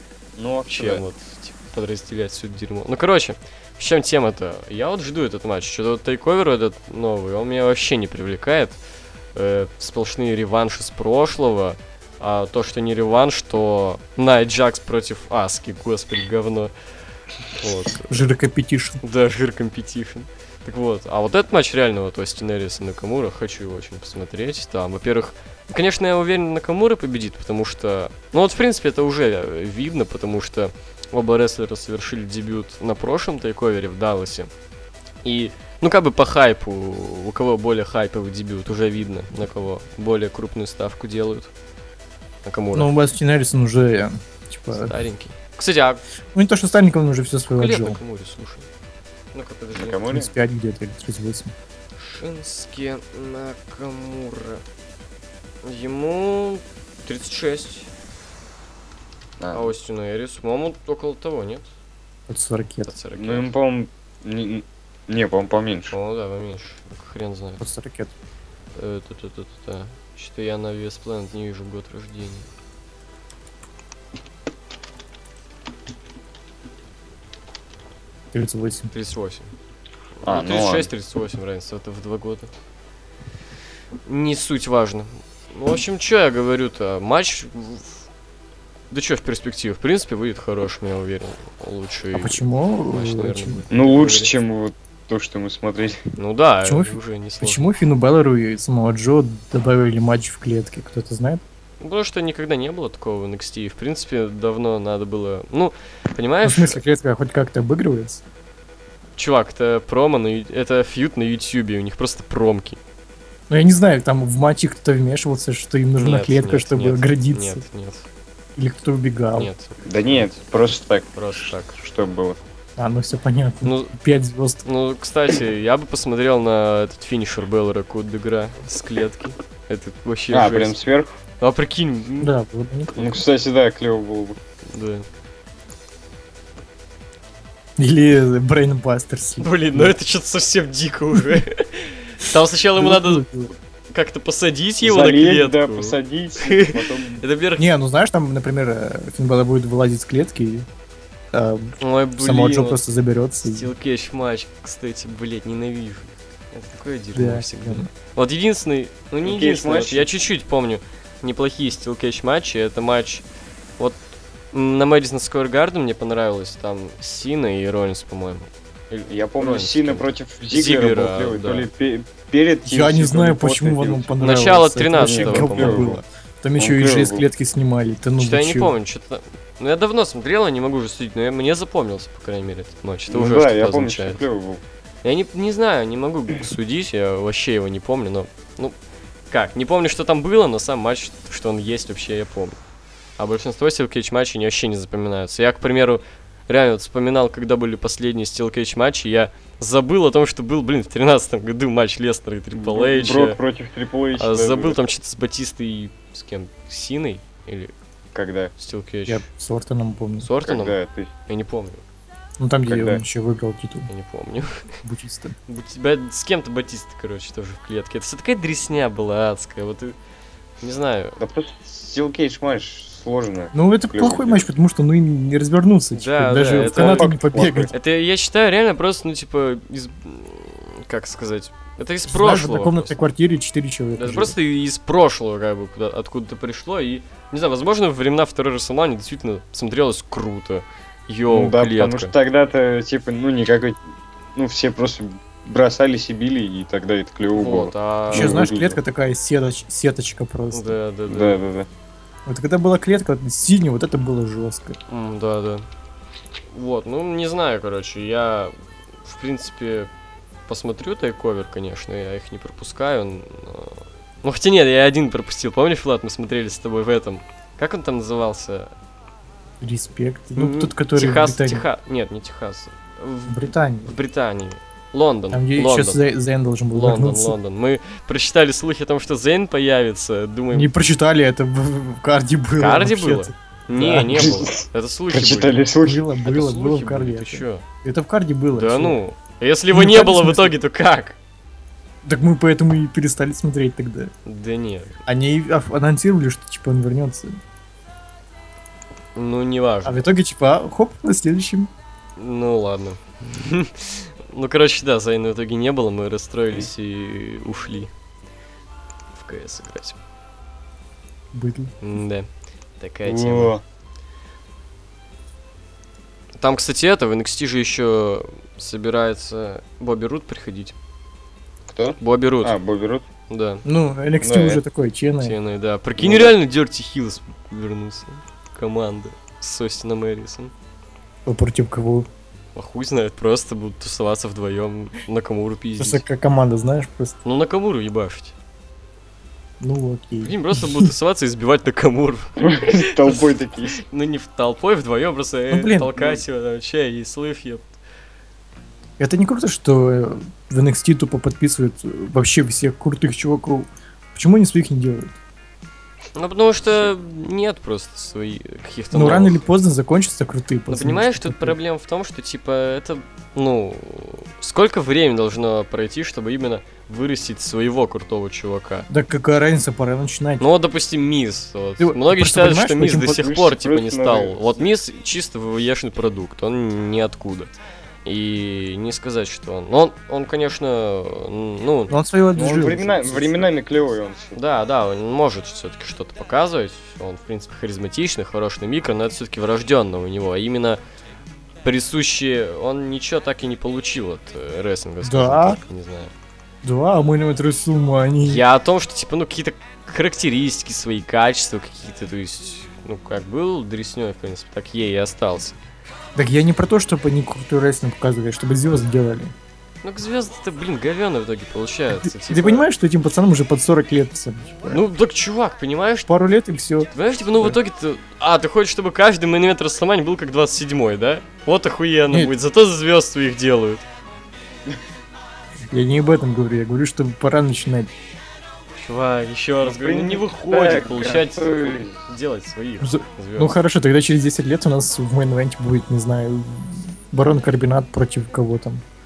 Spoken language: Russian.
Ну вообще, чем да. вот типа, подразделять все это дерьмо. Ну короче, в чем тема-то? Я вот жду этот матч. Что-то вот тайковер этот новый, он меня вообще не привлекает. э, сплошные реванши с прошлого. А то, что не реванш, то Найт Джакс против Аски, господи, говно. Вот. Жирокопетишн. Да, жир компетишн. Так вот, а вот этот матч реально, вот Остин Эрис и Накамура, хочу его очень посмотреть. Там, во-первых, ну, конечно, я уверен, Накамура победит, потому что... Ну вот, в принципе, это уже э, видно, потому что оба рестлера совершили дебют на прошлом тайковере в Далласе. И, ну как бы по хайпу, у кого более хайповый дебют, уже видно, на кого более крупную ставку делают. Накамура. Но у вас Ченнерисон уже, э, типа... Старенький. Кстати, а Ну не то, что Стальников, он уже все свое сколько лет отжил. Накамуре, слушай? Ну-ка, подожди. Накамуре? 35 где-то или 38. Шински Накамура. Ему 36, А, а Остину Эрису, по-моему, около того, нет? От 40 лет. От 40. Ну ему, по-моему, не, не, по-моему, поменьше. О, да, поменьше. Хрен знает. От 40 лет. Э, та-та-та-та-та. Что-то я на вес планет не вижу год рождения. Тридцать восемь. 38. А, ну, ну ладно. 36-38 разница, это в два года. Не суть важно. Ну, В общем, что я говорю-то, матч... в- в- Да что в перспективе, в принципе, выйдет хорошим, я уверен. Лучший. А почему? матч, э, наверное, чем- будет. Ну лучше, Говорит. чем вот то, что мы смотрели. Ну да, Почему э, фи- уже не сложно. Почему Фину Беллару и самого Джо добавили матч в клетке? Кто-то знает? Ну, Потому что никогда не было такого в NXT. и, В принципе, давно надо было... Ну, Ну, в понимаешь, смысле, клетка хоть как-то обыгрывается? чувак, это промо, на... ю- это фьют на Ютьюбе, у них просто промки. Ну, я не знаю, там в матче кто-то вмешивался, что им нужна Нет, Ну, клетка, нет, чтобы нет, оградиться. Нет, нет, Или кто-то убегал. нет, Да нет, просто так, просто так. что было. А, ну все понятно. Ну, Пять звезд. ну, кстати, я бы посмотрел на этот финишер Беллара Куд Дегра с клетки. Это вообще А, жесть. прям сверху. А, прикинь. м, Да, было бы неплохо. Ну, кстати, да, клево было бы. Да. Или Брейнбастерс. Блин, ну это что-то совсем дико уже. Там сначала Ну, ему Ну, надо как-то посадить его на Залезть, клетку. да, посадить, и потом... Это вверх Не, ну знаешь, там, например, э, Финн Балор будет вылазить с клетки, и э, Ой, блин. самого Джо вот просто заберется. и- Steel Cage матч, кстати, блядь, ненавижу. Это такое дерьмо Да, всегда. да. Вот единственный, ну Steel не Cage единственный, вот матчи. я чуть-чуть помню неплохие Steel Cage матчи. Это матч вот м, на Мэдисон Square Garden мне понравилось. Там Сина и Роллинс, по-моему. Я помню, Роллинс Сина кем-то. против Зиглера был Зиглера, клевый, а, да. то ли пе- перед Я TLC, не то знаю, ли после почему вам он TLC. понравился. Начало Это вообще 13-го, говно по-моему. было. Там Он еще и клевый же из был. клетки снимали. Да ну что-то я вы не чё? помню, что-то... Ну я давно смотрел, я не могу уже судить, но я, мне запомнился, по крайней мере, этот матч. Это Ну уже да, что-то я помню, что означает. клевый был. Я не, не знаю, не могу судить, я вообще его не помню, но... Ну, как, не помню, что там было, но сам матч, что он есть, вообще я помню. А большинство Steel Cage матчей они вообще не запоминаются. Я, к примеру, реально вот вспоминал, когда были последние Steel Cage матчи, я забыл о том, что был, блин, в 13 году матч Лестера и Трипл Эйч. Брок против Трипл Эйч. А, забыл там что-то с Батистой и с кем? С Синой? Или Когда? Steel Cage? Я с Ортоном помню. С Ортоном? Когда ты... Я не помню, Ну там, где Когда? он еще выиграл титул я не помню. Бутиста. У тебя с кем-то Батиста, короче, тоже в клетке. Это все такая дресня была адская, вот и... Не знаю. Да просто Steel Cage матч сложно. Ну, это Клёвый плохой дед. матч, потому что ну и не развернуться. типа, Да, да, даже в это канату не факт. побегать. Это, я считаю, реально просто, ну, типа, из... Как сказать? Это из Знаешь, в прошлого. одной комнатной просто. квартире 4 человека. Это живут. просто из прошлого, как бы, куда, откуда-то пришло. И, не знаю, возможно, во времена второй Расселмани действительно смотрелось круто. Йоу, Ну да, клетка. потому что тогда-то, типа, ну никакой... Ну все просто бросались и били, и тогда это клево Вот, было. а... Еще, знаешь, выглядело. клетка такая сеточ- сеточка просто. Да, да, да. Да, да, да. Вот когда была клетка вот синяя, вот это было жестко. М, Да, да. Вот, ну, не знаю, короче, я, в принципе, посмотрю тайковер, конечно, я их не пропускаю. но- Ну, хотя нет, я один пропустил. Помнишь, Влад, мы смотрели с тобой в этом... Как он там назывался? Респект. Ну, М, тот, который Техас, в Британии. Теха- Нет, не Техас. В В, Британии. в Британии. Лондон. Там где Лондон. сейчас Зейн должен был Лондон, вернуться. Лондон. Мы прочитали слухи о том, что Зейн появится. Думаем, Не прочитали, это в, в Карди было. Карди вообще-то. не, Да. не было. Это слухи были. Прочитали слухи. Было, Это а, было, было слухи в Карди. были, ты это. чё? Это в Карди было. Да чё. ну. Если Ну, его не как в было в смысле? итоге, то как? Так мы поэтому и перестали смотреть тогда. Да нет. Они и аф- анонсировали, что типа он вернется. Ну, не А важно. в итоге типа, а, хоп, на следующем. Ну, ладно. Ну, короче, да, Зейна в итоге не было, мы расстроились и ушли. В КС играть. Бытл. Да. Такая тема. Во. Там, кстати, это, в NXT же еще собирается Бобби Рут приходить. Кто? Бобби Рут, А, Бобби Рут. да. Ну, NXT Да, уже это- такой, э, чены. TNA, да. Прикинь, Ну да. реально Dirty Hills вернулся. Команда с Остином Эрисом. ну, Против кого? А хуй знает, просто будут тусоваться вдвоем на Камуру Просто пиздить. как команда, знаешь, просто. Ну, на Камуру ебашить. Ну окей. Прикинь, просто будут тусоваться и сбивать на Камуру. Толпой такие. Ну, не в толпой, вдвоем просто э, Ну, блин, толкать его, там, чай и слыв, еб. Это не круто, что э, в NXT тупо подписывают э, вообще всех крутых чуваков. Почему они своих не делают? Ну, потому что нет просто своих каких-то... Ну, рано новых. или поздно закончатся крутые Ну, пацаны, понимаешь, что тут такое. проблема в том, что, типа, это, ну, сколько времени должно пройти, чтобы именно вырастить своего крутого чувака? Да какая разница, пора начинать. Ну, вот, допустим, Мисс. вот. Ты Многие просто считают, понимаешь, что Мисс почему до под- сих Мисс пор, типа, не просто стал. нравится. Вот Мисс чисто вывешенный продукт, он ниоткуда. И не сказать, что он... Ну, он, он, конечно, ну, Но он своего Ну, он отжил. времена- временами клевый он. Да, да, он может все-таки что-то показывать. Он, в принципе, харизматичный, хорош на микро, но это все-таки врожденно у него. А именно присущие... Он ничего так и не получил от э, рестлинга, скажем Да. так, не знаю. Да, а мы на эту сумму, они... Я о том, что, типа, ну, какие-то характеристики, свои качества какие-то, то есть... Ну, как был дресней, в принципе, так ей и остался. Так я не про то, чтобы они крутой рестлинг показывали, а чтобы звезд делали. Ну, к звезды-то, блин, говёные в итоге Ты, получаются. ты типа. понимаешь, что этим пацанам уже под 40 лет? пацан, типа? Ну, так, чувак, понимаешь, Пару лет и все. Понимаешь, типа, ну в итоге ты... А, ты хочешь, чтобы каждый монумент Расселмани был как 27-й, да? Вот охуенно Нет. будет, зато звезд своих делают. Я не об этом говорю, я говорю, что пора начинать. Чувак, еще раз говорю, ну не выходит получать... Делать своих Ну, за- Ну звезд. хорошо, тогда через 10 лет у нас в мейн будет, не знаю, Барон Карбинат против кого там.